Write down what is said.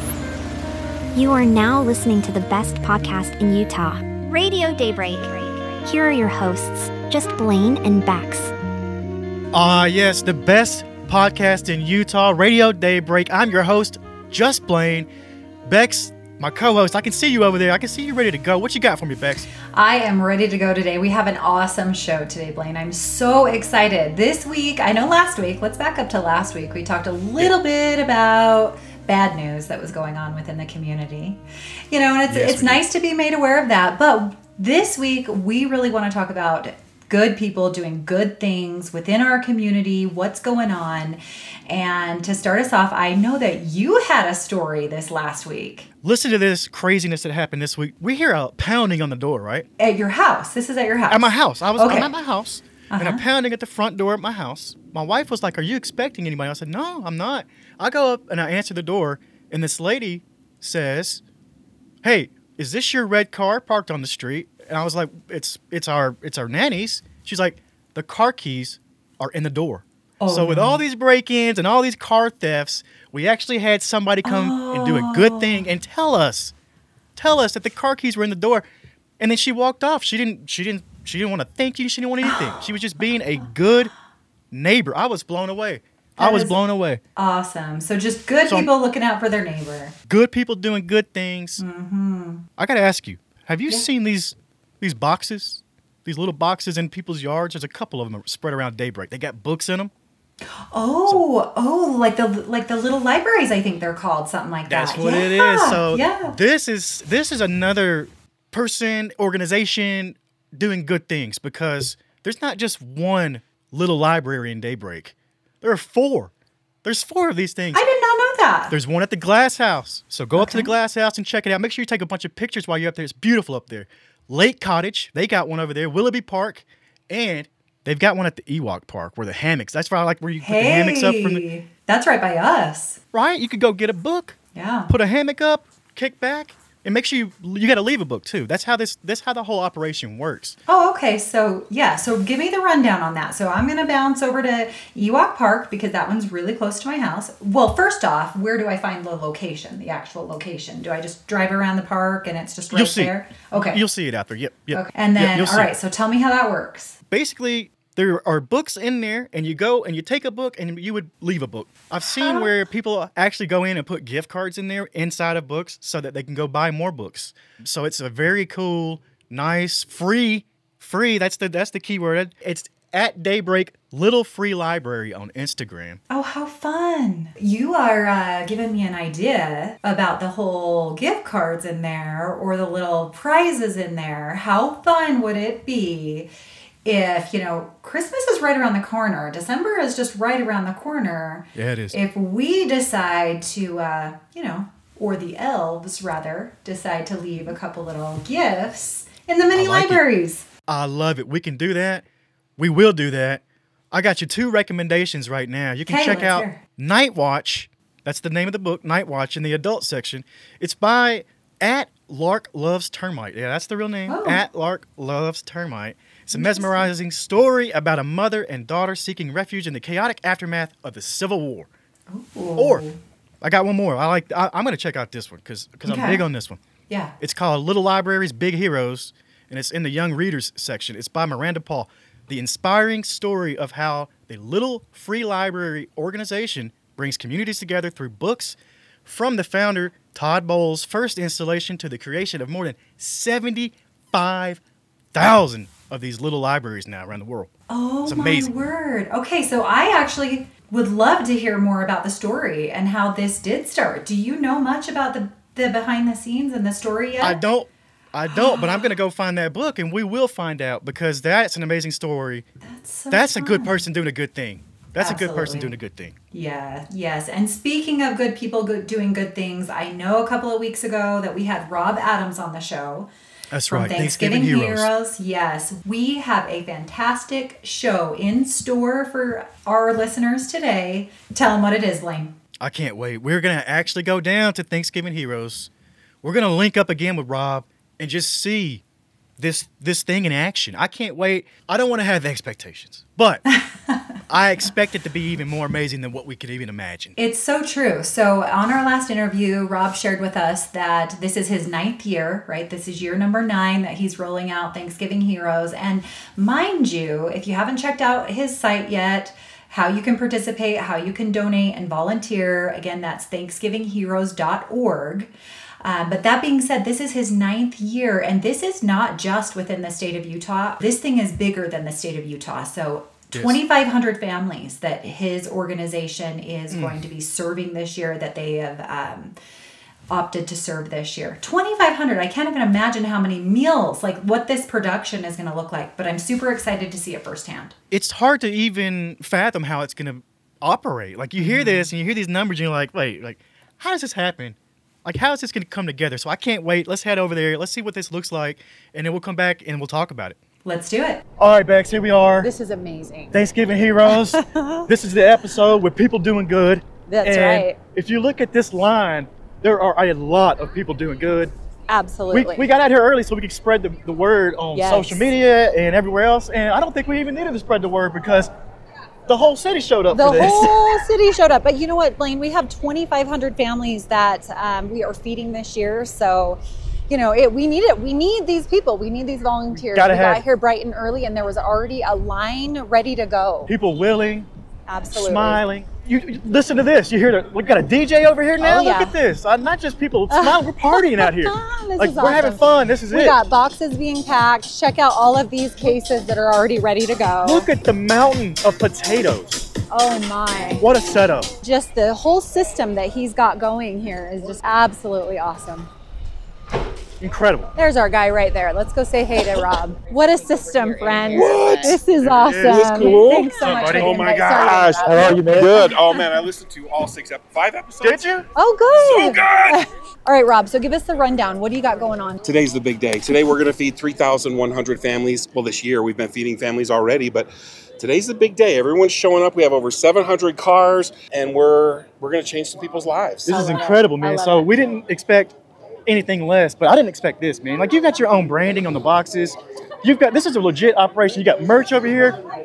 You are now listening to the best podcast in Utah, Radio Daybreak. Here are your hosts, just Blaine and Bax. Ah, yes, the best podcast in Utah, Radio Daybreak. I'm your host, Just Blaine. Bex, my co host, I can see you over there. I can see you ready to go. What you got for me, Bex? I am ready to go today. We have an awesome show today, Blaine. I'm so excited. This week, I know last week, let's back up to last week. We talked a little bit about bad news that was going on within the community. You know, and it's Yes, it's we did. nice to be made aware of that. But this week we really want to talk about good people doing good things within our community, what's going on. And to start us off, I know that you had a story this last week. Listen to this craziness that happened this week. We hear a pounding on the door, right? At your house. This is at your house. At my house. I was Okay. I'm at my house, and I'm pounding at the front door at my house. My wife was like, Are you expecting anybody? I said, No, I'm not. I go up and I answer the door, and this lady says, Hey, is this your red car parked on the street? And I was like, It's it's our it's our nanny's. She's like, The car keys are in the door. so with all these break-ins and all these car thefts, we actually had somebody come and do a good thing and tell us tell us that the car keys were in the door and then she walked off she didn't she didn't she didn't want to thank you she didn't want anything she was just being a good neighbor i was blown away i That was is- blown away Awesome. So just good So- people looking out for their neighbor. good people doing good things Mm-hmm. i gotta ask you have you seen these these boxes these little boxes in people's yards there's a couple of them spread around daybreak they got books in them Oh, oh, like the like the little libraries. I think they're called something like That's that. what it is. Yeah, So yeah, this is this is another person, organization doing good things because there's not just one little library in Daybreak. There are four. There's four of these things. I did not know that. There's one at the glass house. So go up to the glass house and check it out. Make sure you take a bunch of pictures while you're up there. It's beautiful up there. Lake Cottage, they got one over there. Willoughby Park, and they've got one at the Ewok Park where the hammocks. That's where I like where you put the hammocks up from the Hey, that's right by us. right. You could go get a book Yeah. put a hammock up, kick back, and make sure you you got to leave a book too. That's how this that's how the whole operation works. Oh, okay. So yeah. So give me the rundown on that. So I'm gonna bounce over to Ewok Park because that one's really close to my house. Well, first off, where do I find the location? The actual location? Do I just drive around the park and it's just right You'll see. there? Okay. You'll see it out there. Yep. Yep. Okay. And Yep, then you'll all see it. right. So tell me how that works. Basically, there are books in there, and you go and you take a book, and you would leave a book. I've seen Oh. where people actually go in and put gift cards in there inside of books so that they can go buy more books. So it's a very cool, nice, free, free. That's the that's the key word. It's at daybreak little free library on Instagram. Oh, how fun! You are uh, giving me an idea about the whole gift cards in there or the little prizes in there. How fun would it be if, you know, Christmas is right around the corner? December is just right around the corner. Yeah, it is. If we decide to, uh, you know, or the elves rather, decide to leave a couple little gifts in the mini like it. libraries. I love it. We can do that. We will do that. I got you two recommendations right now. You can Okay, check let's out hear. Night Watch. That's the name of the book, Night Watch, in the adult section. It's by at Lark Loves Termite. Yeah, that's the real name. Oh. At Lark Loves Termite. It's a mesmerizing story about a mother and daughter seeking refuge in the chaotic aftermath of the Civil War. Or Oh. I got one more. I like. I, I'm gonna check out this one because I'm Okay. big on this one. Yeah. It's called Little Libraries, Big Heroes, and it's in the Young Readers section. It's by Miranda Paul. The inspiring story of how the Little Free Library organization brings communities together through books from the founder Todd Bowles' first installation to the creation of more than 75,000 of these little libraries now around the world. Oh It's amazing. my word. Okay, so I actually would love to hear more about the story and how this did start. Do you know much about the the behind the scenes and the story yet? I don't. I don't, but I'm going to go find that book and we will find out because that's an amazing story. That's, so That's a good fun. person doing a good thing. That's a good person Absolutely. doing a good thing. Yeah, yes. And speaking of good people good, doing good things, I know a couple of weeks ago that we had Rob Adams on the show. That's from right. Thanksgiving, Thanksgiving Heroes. Heroes. Yes, we have a fantastic show in store for our listeners today. Tell them what it is, Blaine. I can't wait. We're going to actually go down to Thanksgiving Heroes. We're going to link up again with Rob and just see this this thing in action. I can't wait. I don't want to have expectations. But I expect it to be even more amazing than what we could even imagine. It's so true. So, on our last interview, Rob shared with us that this is his ninth year, right? This is year number nine that he's rolling out Thanksgiving Heroes. And mind you, if you haven't checked out his site yet, how you can participate, how you can donate and volunteer. Again, that's thanksgivingheroes.org. Uh, but that being said, this is his ninth year, and this is not just within the state of Utah. This thing is bigger than the state of Utah. So, Yes. 2,500 families that his organization is Mm. going to be serving this year that they have. Um, opted to serve this year 2500 i can't even imagine how many meals like what this production is going to look like but i'm super excited to see it firsthand It's hard to even fathom how it's going to operate. Like you hear this and you hear these numbers and you're like, wait, like how does this happen? Like how is this going to come together? So I can't wait. Let's head over there. Let's see what this looks like, and then we'll come back and we'll talk about it. let's do it All right, Bex, here we are. This is amazing. Thanksgiving Heroes. this is the episode with people doing good. That's And right. If you look at this line, there are a lot of people doing good. We, Absolutely. we got out here early so we could spread the, the word on Yes. social media and everywhere else. And I don't think we even needed to spread the word because the whole city showed up the for this. whole city showed up. But you know what, Blaine? We have 2,500 families that um, we are feeding this year. So, you know, it, we need it. We need these people. We need these volunteers. gotta we have- got here bright and early, and there was already a line ready to go. People willing, Absolutely. smiling. You, you- listen to this. You hear that? We got a DJ over here now. Oh, Look yeah. Oh, at this. Uh, not just people smiling. We're partying out here. This like is we're having awesome. fun. This is We it. got boxes being packed. Check out all of these cases that are already ready to go. Look at the mountain of potatoes. Oh my. What a setup. Just the whole system that he's got going here is just absolutely awesome. Incredible. There's our guy right there. Let's go say hey to Rob. What a system, friend. What? This is awesome. This is cool. Thanks so much. for the Oh my invite. Sorry gosh. about that. are you, man? Good. Oh man, I listened to all six, ep- five episodes. Did you? Oh, good. So good. All right, Rob. So give us the rundown. What do you got going on? Today's the big day. Today we're going to feed 3,100 families. Well, this year we've been feeding families already, but today's the big day. Everyone's showing up. We have over 700 cars, and we're we're going to change some people's lives. This I is love it. incredible, uh, I man. love So it. we didn't expect anything less, but I didn't expect this, man. Like you got your own branding on the boxes. You've got this is a legit operation. You got merch over here.